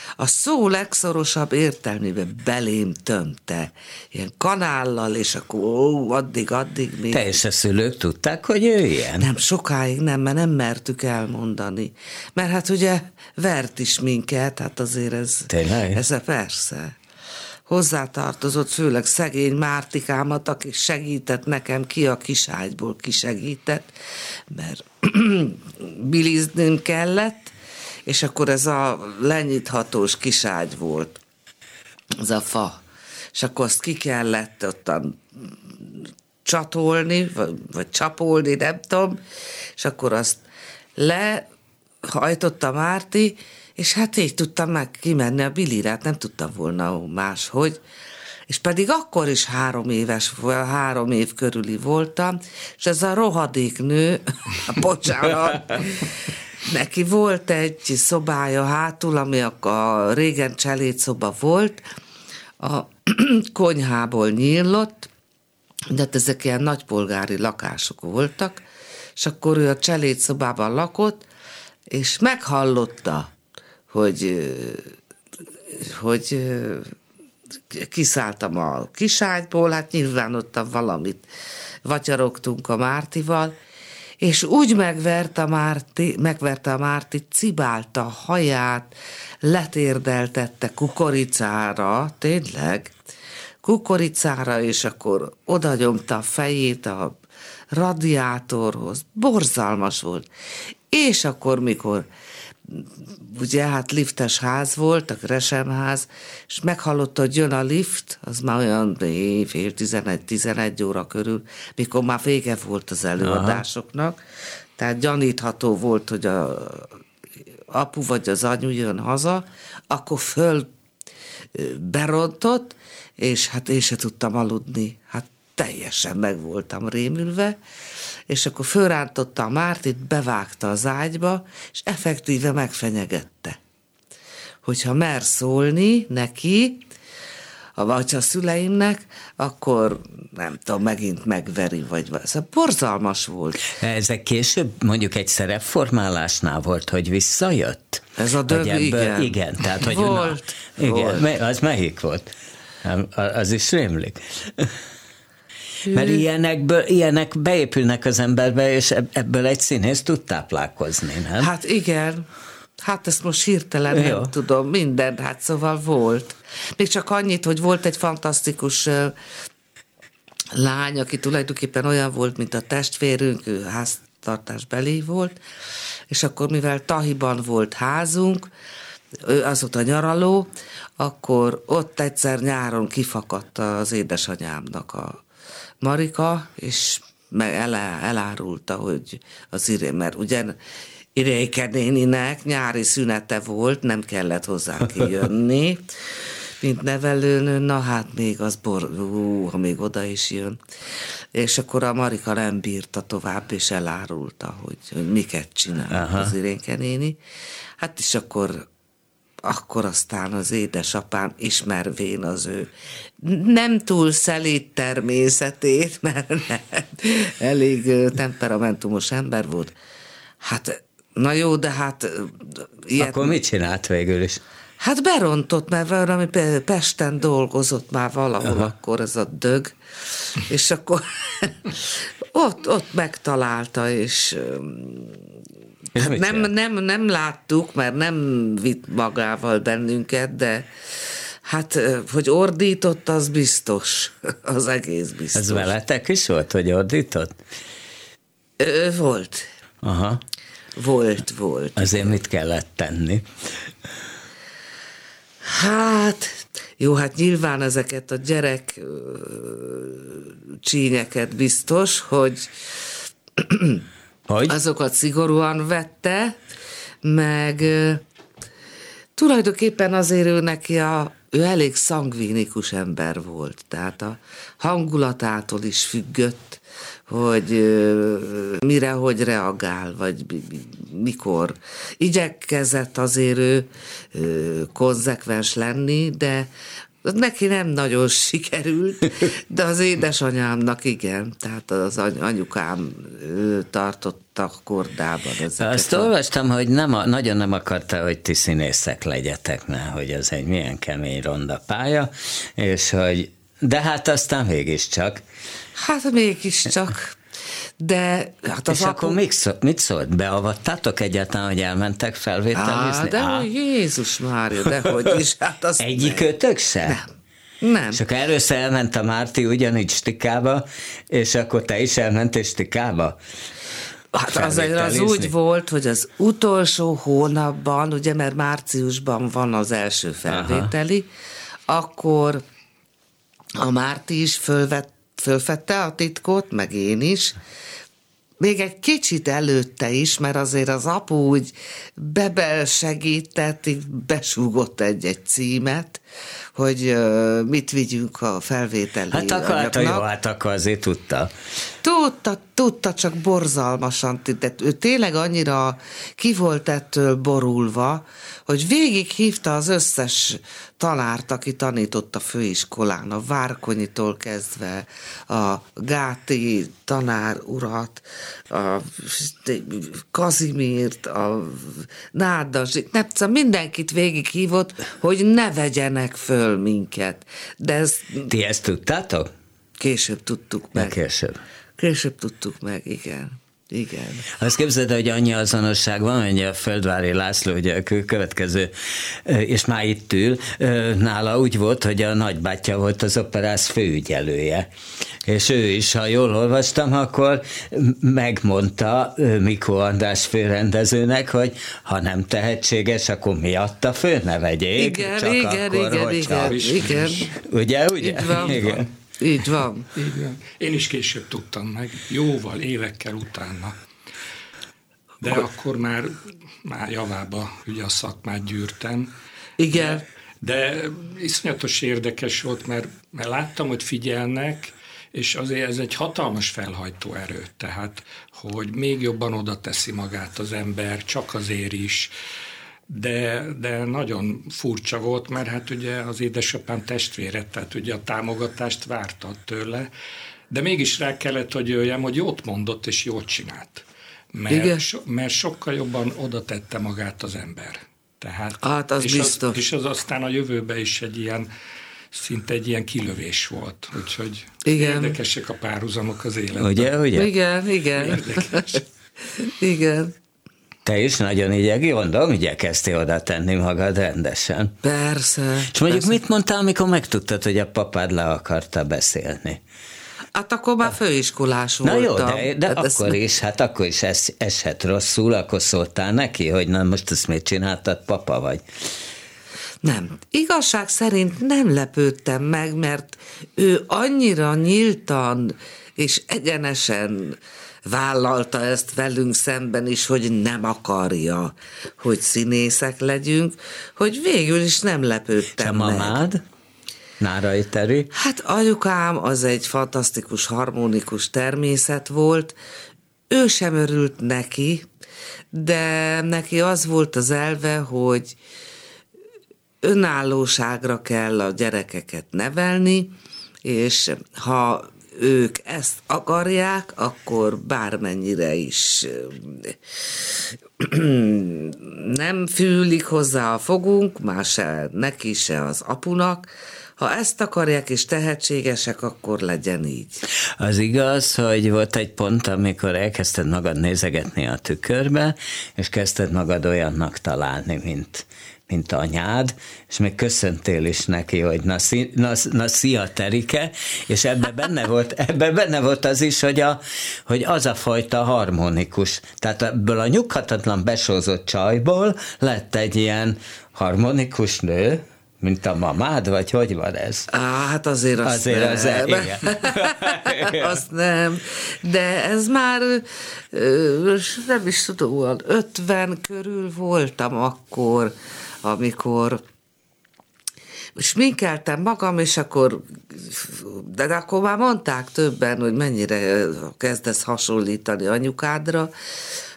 a szó legszorosabb értelmében belém tömte, ilyen kanállal, és akkor ó, addig, addig még. Te és a szülők tudták, hogy ő ilyen? Nem, sokáig nem, mert nem mertük elmondani. Mert hát ugye vert is minket, hát azért ez... Tényleg? Ez persze hozzátartozott, főleg szegény Mártikámat, aki segített nekem, ki a kiságyból kisegített, mert bilizném kellett, és akkor ez a lenyithatós kiságy volt, az a fa, és akkor azt ki kellett ottan csatolni, vagy, vagy csapolni, nem tudom, és akkor azt lehajtotta Márti, és hát így tudtam meg kimenni a bilirát, nem tudtam volna máshogy, és pedig akkor is három éves, három év körüli voltam, és ez a rohadék nő, bocsánat, Neki volt egy szobája hátul, ami a régen cselédszoba volt, a konyhából nyílott, de hát ezek ilyen nagypolgári lakások voltak, és akkor ő a cselédszobában lakott, és meghallotta, hogy, hogy kiszálltam a kiságyból, hát nyilván ott valamit vatyarogtunk a Mártival, és úgy megverte Márti, megverte a Márti, cibálta a haját, letérdeltette kukoricára, tényleg, kukoricára, és akkor oda nyomta a fejét a radiátorhoz. Borzalmas volt. És akkor, mikor ugye hát liftes ház volt, a Gresemház, és meghallotta, hogy jön a lift, az már olyan fél 11-11 óra körül, mikor már vége volt az előadásoknak, Aha. tehát gyanítható volt, hogy a apu vagy az anyu jön haza, akkor föl berontott, és hát én se tudtam aludni. Hát teljesen meg voltam rémülve, és akkor fölrántotta a Mártit, bevágta az ágyba, és effektíve megfenyegette. Hogyha mer szólni neki, vagy a szüleimnek, akkor nem tudom, megint megveri, vagy szóval borzalmas volt. Ezek később mondjuk egy szerepformálásnál volt, hogy visszajött? Ez a dög, igen. Igen, tehát hogy volt, na, igen, volt. az melyik volt? Az is rémlik. Mert ilyenekből, ilyenek beépülnek az emberbe, és ebből egy színész tud táplálkozni, nem? Hát igen. Hát ezt most hirtelen Jó. nem tudom, minden, hát szóval volt. Még csak annyit, hogy volt egy fantasztikus lány, aki tulajdonképpen olyan volt, mint a testvérünk, ő háztartásbeli volt, és akkor mivel Tahiban volt házunk, ő a nyaraló, akkor ott egyszer nyáron kifakadt az édesanyámnak a Marika, és meg elá, elárulta, hogy az iré, mert ugye Iréke néninek nyári szünete volt, nem kellett hozzá kijönni, mint nevelőnő, na hát még az bor, ú, ha még oda is jön. És akkor a Marika nem bírta tovább, és elárulta, hogy, hogy miket csinál Aha. az Iréke néni. Hát és akkor akkor aztán az édesapám ismervén az ő nem túl szelíd természetét, mert nem, elég temperamentumos ember volt. Hát, na jó, de hát... Ilyet, akkor mit csinált végül is? Hát berontott, mert valami Pesten dolgozott már valahol Aha. akkor ez a dög, és akkor ott, ott megtalálta, és és hát nem, nem, nem láttuk, mert nem vitt magával bennünket, de hát, hogy ordított, az biztos. Az egész biztos. Ez veletek is volt, hogy ordított? Ö, volt. Aha. Volt, volt. Azért mit kellett tenni? Hát, jó, hát nyilván ezeket a gyerek csínyeket biztos, hogy hogy? azokat szigorúan vette, meg tulajdonképpen azért ő neki a, ő elég szangvinikus ember volt, tehát a hangulatától is függött, hogy mire, hogy reagál, vagy mikor. Igyekezett azért ő konzekvens lenni, de Neki nem nagyon sikerült, de az édesanyámnak igen. Tehát az anyukám tartotta kordában ezeket. Azt a... olvastam, hogy nem, a, nagyon nem akarta, hogy ti színészek legyetek, mert hogy ez egy milyen kemény ronda pálya, és hogy de hát aztán mégiscsak. Hát mégiscsak. De hát az És apu... akkor még szó, mit szólt? Beavattátok egyáltalán, hogy elmentek felvételizni? Á, de Á. Jézus Mária, de hogy is. Hát az Egyikőtök se? Nem. Nem. És akkor először elment a Márti ugyanígy stikába, és akkor te is elmentél stikába? Hát az, az úgy volt, hogy az utolsó hónapban, ugye mert márciusban van az első felvételi, Aha. akkor a Márti is fölvett fölfette a titkot, meg én is, még egy kicsit előtte is, mert azért az apu úgy bebel segített, így besúgott egy-egy címet, hogy mit vigyünk a felvételi Hát akkor, hát, jó, hát akkor azért tudta. Tudta, tudta, csak borzalmasan, de ő tényleg annyira ki volt ettől borulva, hogy végig hívta az összes tanárt, aki tanított a főiskolán, a Várkonyitól kezdve, a Gáti tanár urat, a Kazimírt, a Nádas, nem tudom, mindenkit végig hívott, hogy ne vegyenek föl minket. De ez... Ti ezt tudtátok? Később tudtuk meg. De később. Később tudtuk meg, igen. Igen. Azt képzeld, hogy annyi azonosság van, hogy a Földvári László, ugye a következő, és már itt ül, nála úgy volt, hogy a nagybátyja volt az operász főügyelője. És ő is, ha jól olvastam, akkor megmondta Mikó András főrendezőnek, hogy ha nem tehetséges, akkor miatta fő ne vegyék. Igen, csak igen, akkor, igen, igen, igen. Ugye, ugye? Igen. Így van. Így van. Én is később tudtam meg, jóval, évekkel utána. De Hogy? akkor már, már javába ugye a szakmát gyűrtem. Igen. De, de iszonyatos érdekes volt, mert, mert láttam, hogy figyelnek, és azért ez egy hatalmas felhajtó erő, tehát, hogy még jobban oda teszi magát az ember, csak azért is, de, de nagyon furcsa volt, mert hát ugye az édesapám testvére, tehát ugye a támogatást várta tőle, de mégis rá kellett, hogy jöjjem, hogy jót mondott és jót csinált. Mert, Igen. So, mert sokkal jobban oda tette magát az ember. Tehát, hát az és biztos. Az, és az aztán a jövőben is egy ilyen, szinte egy ilyen kilövés volt. Úgyhogy igen. érdekesek a párhuzamok az életben. Ugye, ugye? Igen, igen. Érdekes. igen. Te is nagyon így, gondolom, igyekeztél oda tenni magad rendesen. Persze. És mondjuk persze. mit mondtál, amikor megtudtad, hogy a papád le akarta beszélni? Hát akkor már főiskolás Na voltam. jó, de, de hát akkor ez... is, hát akkor is es, eshet rosszul, akkor szóltál neki, hogy na most ezt mit csináltad, papa vagy? Nem. Igazság szerint nem lepődtem meg, mert ő annyira nyíltan és egyenesen vállalta ezt velünk szemben is, hogy nem akarja, hogy színészek legyünk, hogy végül is nem lepődtem meg. mamád? Nárai Teri? Hát anyukám az egy fantasztikus, harmonikus természet volt, ő sem örült neki, de neki az volt az elve, hogy önállóságra kell a gyerekeket nevelni, és ha ők ezt akarják, akkor bármennyire is nem fűlik hozzá a fogunk, már se neki, se az apunak, ha ezt akarják és tehetségesek, akkor legyen így. Az igaz, hogy volt egy pont, amikor elkezdted magad nézegetni a tükörbe, és kezdted magad olyannak találni, mint, mint anyád, és még köszöntél is neki, hogy na, na, na szia Terike, és ebbe benne volt, ebbe benne volt az is, hogy, a, hogy az a fajta harmonikus, tehát ebből a nyughatatlan besózott csajból lett egy ilyen harmonikus nő, mint a mamád, vagy hogy van ez? Á, hát azért azt azért nem. Az, igen. azt nem. De ez már nem is tudom, 50 körül voltam akkor, amikor sminkeltem magam, és akkor, de akkor már mondták többen, hogy mennyire kezdesz hasonlítani anyukádra,